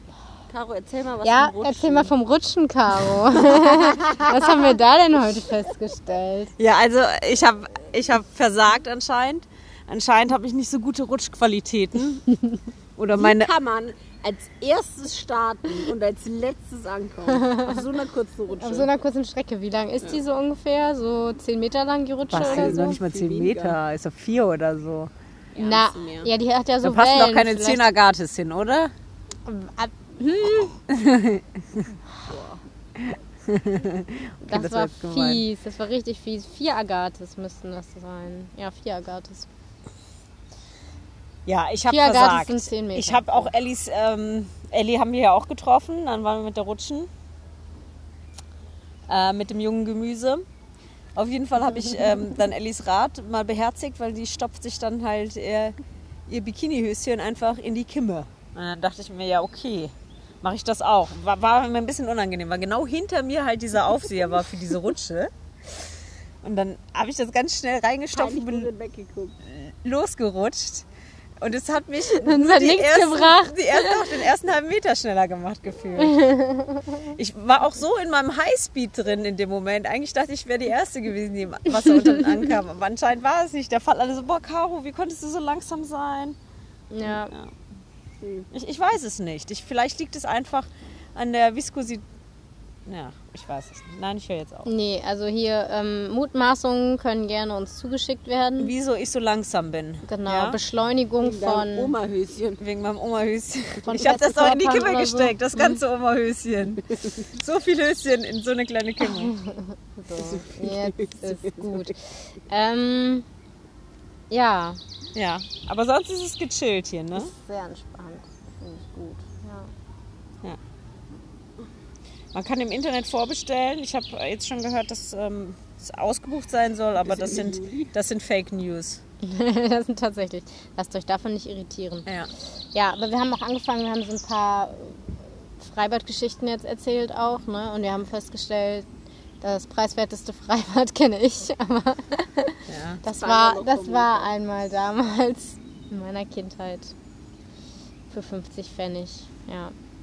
Caro, erzähl mal was ja, vom Rutschen. erzähl mal vom Rutschen, Caro. Was haben wir da denn heute festgestellt? Ja, also ich habe ich hab versagt anscheinend. Anscheinend habe ich nicht so gute Rutschqualitäten. Oder meine, Kann man als erstes starten und als letztes ankommen. Auf so einer kurzen Rutsche. Auf so einer kurzen Strecke. Wie lang ist die so ungefähr? So 10 Meter lang, die Rutsche Was, Also oder noch so? nicht mal Viel 10 weniger. Meter, ist doch 4 oder so. Ja, ein Na, bisschen mehr. ja, die hat ja so da passen doch Wellen keine vielleicht. Zehnergartes hin, oder? Ab- hm? Das, das war war jetzt gemein. fies, das war richtig fies. Vier Agathes müssten das sein. Ja, vier Agathes. Ja, ich habe Vier Agathes versagt. sind 10 Meter. Oh. Ich habe auch Ellis, ähm, Elli haben wir ja auch getroffen, dann waren wir mit der Rutschen. Äh, mit dem jungen Gemüse. Auf jeden Fall habe ich ähm, dann Ellis Rad mal beherzigt, weil die stopft sich dann halt ihr, ihr Bikinihöschen einfach in die Kimme. Und dann dachte ich mir, ja, okay, mache ich das auch. War, war mir ein bisschen unangenehm, weil genau hinter mir halt dieser Aufseher war für diese Rutsche. Und dann habe ich das ganz schnell reingestopft Peinlich und bin berührt weggeguckt. losgerutscht. Und es hat mich Uns nur hat die nichts ersten, gebracht. Die ersten, auch den ersten halben Meter schneller gemacht gefühlt. Ich war auch so in meinem Highspeed drin in dem Moment. Eigentlich dachte ich, ich wäre die Erste gewesen, die im Wasser unten ankam. Aber anscheinend war es nicht der Fall. Alle so, boah, Caro, wie konntest du so langsam sein? Ja, Ich, ich weiß es nicht. Ich, vielleicht liegt es einfach an der Viskosität. Ja, ich weiß es nicht. Nein, ich höre jetzt auf. nee, also hier ähm, Mutmaßungen können gerne uns zugeschickt werden. Wieso ich so langsam bin. Genau, Ja? Beschleunigung Wegen deinem von. Oma-Höschen. Wegen meinem Oma-Höschen. Von Ich habe das auch in die Pferdekörpern Kimme oder so. gesteckt, das ganze Oma-Höschen. So viel Höschen in so eine kleine Kimme. So, jetzt ist gut. Ähm, ja, Ja, aber sonst ist es gechillt hier, ne? sehr entspannt. Finde ich gut. Ja. Man kann im Internet vorbestellen. Ich habe jetzt schon gehört, dass ähm, es ausgebucht sein soll, aber das sind, das sind Fake News. das sind tatsächlich. Lasst euch davon nicht irritieren. Ja. Ja, aber wir haben auch angefangen, wir haben so ein paar Freibadgeschichten jetzt erzählt auch, ne? Und wir haben festgestellt, das preiswerteste Freibad kenne ich, aber ja. das Zweimal war, noch das vermutet. war einmal damals in meiner Kindheit für 50 Pfennig, ja.